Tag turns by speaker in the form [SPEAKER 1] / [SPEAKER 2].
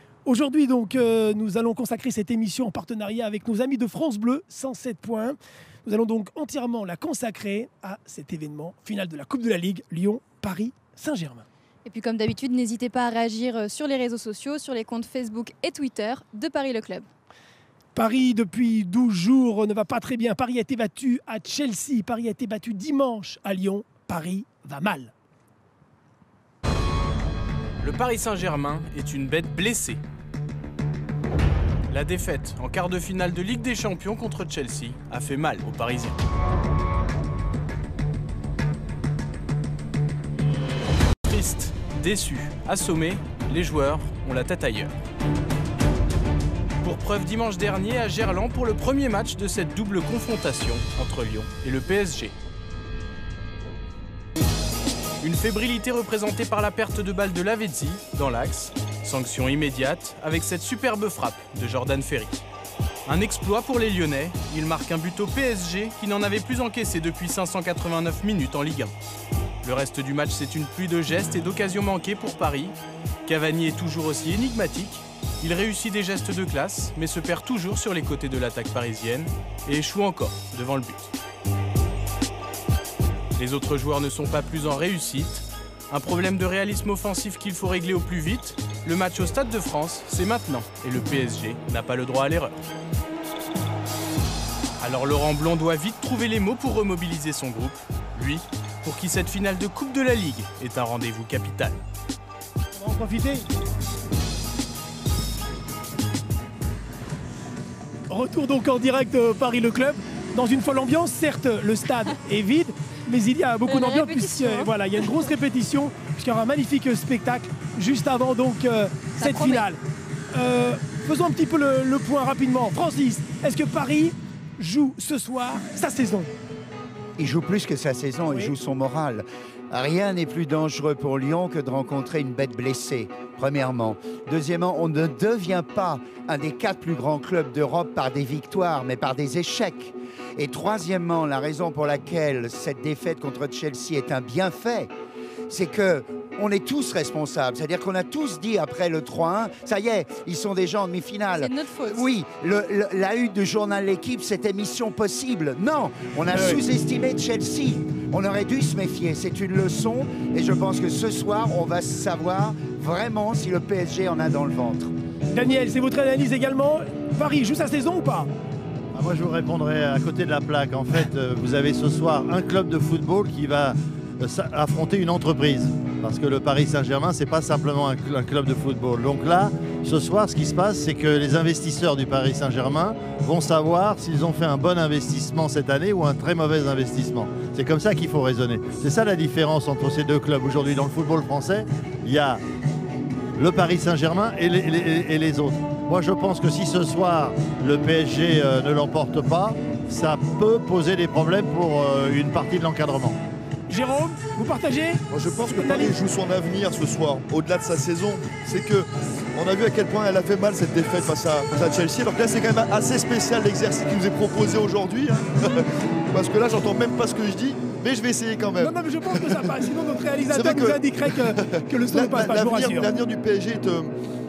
[SPEAKER 1] Aujourd'hui, donc, euh, nous allons consacrer cette émission en partenariat avec nos amis de France Bleu, 107 points. Nous allons donc entièrement la consacrer à cet événement final de la Coupe de la Ligue, Lyon, Paris, Saint-Germain.
[SPEAKER 2] Et puis comme d'habitude, n'hésitez pas à réagir euh, sur les réseaux sociaux, sur les comptes Facebook et Twitter de Paris le Club.
[SPEAKER 1] Paris, depuis 12 jours, ne va pas très bien. Paris a été battu à Chelsea. Paris a été battu dimanche à Lyon. Paris va mal.
[SPEAKER 3] Le Paris Saint-Germain est une bête blessée. La défaite en quart de finale de Ligue des Champions contre Chelsea a fait mal aux Parisiens. Triste, déçu, assommé, les joueurs ont la tête ailleurs. Pour preuve dimanche dernier à Gerland pour le premier match de cette double confrontation entre Lyon et le PSG. Une fébrilité représentée par la perte de balle de Lavezzi dans l'axe. Sanction immédiate avec cette superbe frappe de Jordan Ferry. Un exploit pour les Lyonnais, ils marquent un but au PSG qui n'en avait plus encaissé depuis 589 minutes en Ligue 1. Le reste du match, c'est une pluie de gestes et d'occasions manquées pour Paris. Cavani est toujours aussi énigmatique. Il réussit des gestes de classe, mais se perd toujours sur les côtés de l'attaque parisienne et échoue encore devant le but. Les autres joueurs ne sont pas plus en réussite. Un problème de réalisme offensif qu'il faut régler au plus vite. Le match au Stade de France, c'est maintenant, et le PSG n'a pas le droit à l'erreur. Alors Laurent Blanc doit vite trouver les mots pour remobiliser son groupe. Lui, pour qui cette finale de Coupe de la Ligue est un rendez-vous capital.
[SPEAKER 1] On va en profiter. Retour donc en direct euh, Paris le club dans une folle ambiance. Certes, le stade est vide, mais il y a beaucoup
[SPEAKER 2] Une
[SPEAKER 1] d'ambiance puisque
[SPEAKER 2] hein.
[SPEAKER 1] voilà, il y a une grosse répétition puisqu'il y aura un magnifique spectacle juste avant donc euh, cette
[SPEAKER 2] promet.
[SPEAKER 1] finale. Euh, faisons un petit peu le, le point rapidement. Francis, est-ce que Paris joue ce soir sa saison?
[SPEAKER 4] Il joue plus que sa saison, il joue son moral. Rien n'est plus dangereux pour Lyon que de rencontrer une bête blessée, premièrement. Deuxièmement, on ne devient pas un des quatre plus grands clubs d'Europe par des victoires, mais par des échecs. Et troisièmement, la raison pour laquelle cette défaite contre Chelsea est un bienfait, c'est que on est tous responsables. C'est-à-dire qu'on a tous dit après le 3-1, ça y est, ils sont déjà en demi-finale.
[SPEAKER 2] C'est de notre faute.
[SPEAKER 4] Oui, le- le- la une du journal L'équipe, c'était mission possible. Non, on a
[SPEAKER 1] oui.
[SPEAKER 4] sous-estimé Chelsea. On aurait dû se méfier. C'est une leçon. Et je pense que ce soir, on va savoir vraiment si le PSG en a dans le ventre.
[SPEAKER 1] Daniel, c'est votre analyse également. Paris joue sa saison ou pas?
[SPEAKER 5] Ah, moi, je vous répondrai à côté de la plaque. En fait, euh, vous avez ce soir un club de football qui va affronter une entreprise. Parce que le Paris Saint-Germain, c'est pas simplement un, cl- un club de football. Donc là, ce soir, ce qui se passe, c'est que les investisseurs du Paris Saint-Germain vont savoir s'ils ont fait un bon investissement cette année ou un très mauvais investissement. C'est comme ça qu'il faut raisonner. C'est ça la différence entre ces deux clubs. Aujourd'hui, dans le football français, il y a le Paris Saint-Germain et les autres. Moi, je pense que si ce soir le PSG euh, ne l'emporte pas, ça peut poser des problèmes pour euh, une partie de l'encadrement.
[SPEAKER 1] Jérôme, vous partagez
[SPEAKER 6] Moi, je pense que Paris joue son avenir ce soir, au-delà de sa saison. C'est que on a vu à quel point elle a fait mal cette défaite face à, face à Chelsea. Donc là, c'est quand même assez spécial l'exercice qui nous est proposé aujourd'hui. hein. Parce que là, j'entends même pas ce que je dis, mais je vais essayer quand même.
[SPEAKER 1] Non, non, mais je pense que ça passe. Sinon, notre réalisateur nous
[SPEAKER 6] que-
[SPEAKER 1] indiquerait que, que le son ne passe pas,
[SPEAKER 6] l'avenir du PSG est, euh,